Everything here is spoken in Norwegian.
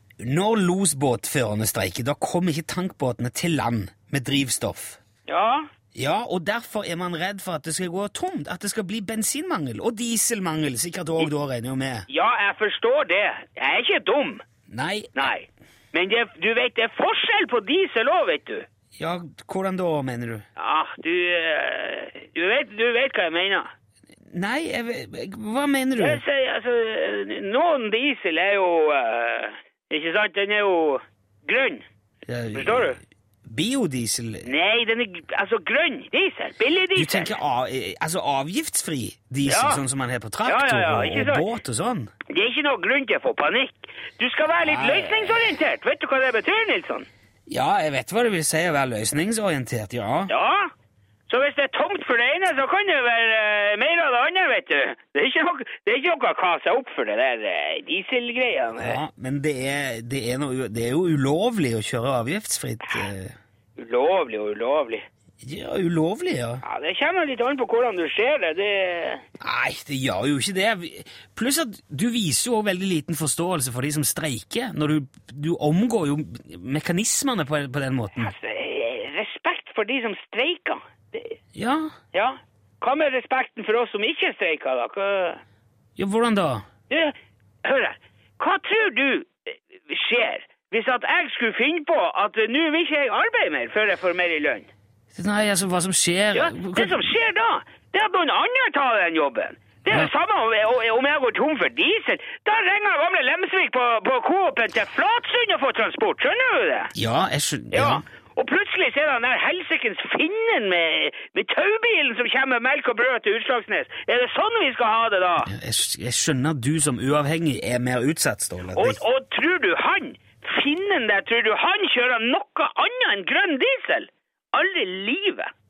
når losbåtførerne streiker, da kommer ikke tankbåtene til land med drivstoff. Ja. Ja, og derfor er man redd for at det skal gå tomt, at det skal bli bensinmangel og dieselmangel, sikkert òg da, regner jeg med. ja, jeg forstår det. Jeg er ikke dum. Nei, Nei. Men det, du vet, det er forskjell på diesel òg, vet du. ja, hvordan da, mener du? Ja, du eh, du vet, du vet hva jeg mener. Nei, jeg, ve- hva mener du? Jeg sier, altså, eh, noen diesel er jo eh, Ikke sant? Den er jo grønn. Forstår du? Biodiesel? Nei, den er gr- altså grønn diesel. Billig Du diesel. tenker av, eh, altså avgiftsfri diesel, Ja. sånn som man har på Ja, traktor ja, ja, og, ikke og sant. båt og sånn? Det er ikke noe grunn til å få panikk. Du skal være litt Nei. løsningsorientert. Vet du hva det betyr, Nilsson? Ja, jeg vet hva det vil si å være løsningsorientert, ja. Ja. Så hvis det er tomt for det ene, så kan det være eh, mer av det andre, vet du. Det er ikke noe, det er ikke noe å kase opp for det der eh, dieselgreiene. Ja, men det er, det, er noe, u- det er jo ulovlig å kjøre avgiftsfritt. eh. Ulovlig og ulovlig. Ja, ulovlig, ja. Ja, det kommer litt an på hvordan du ser det. det Nei, det gjør jo ikke det. Vi- Pluss at du viser jo også veldig liten forståelse for de som streiker, når du, du omgår jo mekanismene på, på den måten. altså, eh, respekt for de som streiker. Det, Ja, ja. Hva med respekten for oss som ikke streiker, da? Hva... ja hvordan da? Du, hør her. Hva tror du eh, skjer hvis at jeg skulle finne på at eh, nå vil ikke jeg arbeide mer før jeg får mer i lønn? Nei, altså, hva som skjer? Ja, det som skjer da, det er at noen andre tar den jobben. Det er det samme om, om jeg går tom for diesel. Da ringer gamle Lemsvik på, på Coop-en til Flatsund og får transport, skjønner du det? Ja, jeg skjønner. Ja. Ja. Og plutselig så er det han der helsikens finnen med, med taubilen som kommer med melk og brød til Utslagsnes. Er det sånn vi skal ha det, da? Jeg, jeg skjønner at du som uavhengig er mer utsatt, Ståle. Og, Det- og tror du han, finnen der, tror du han kjører noe annet enn grønn diesel? Aldri i livet.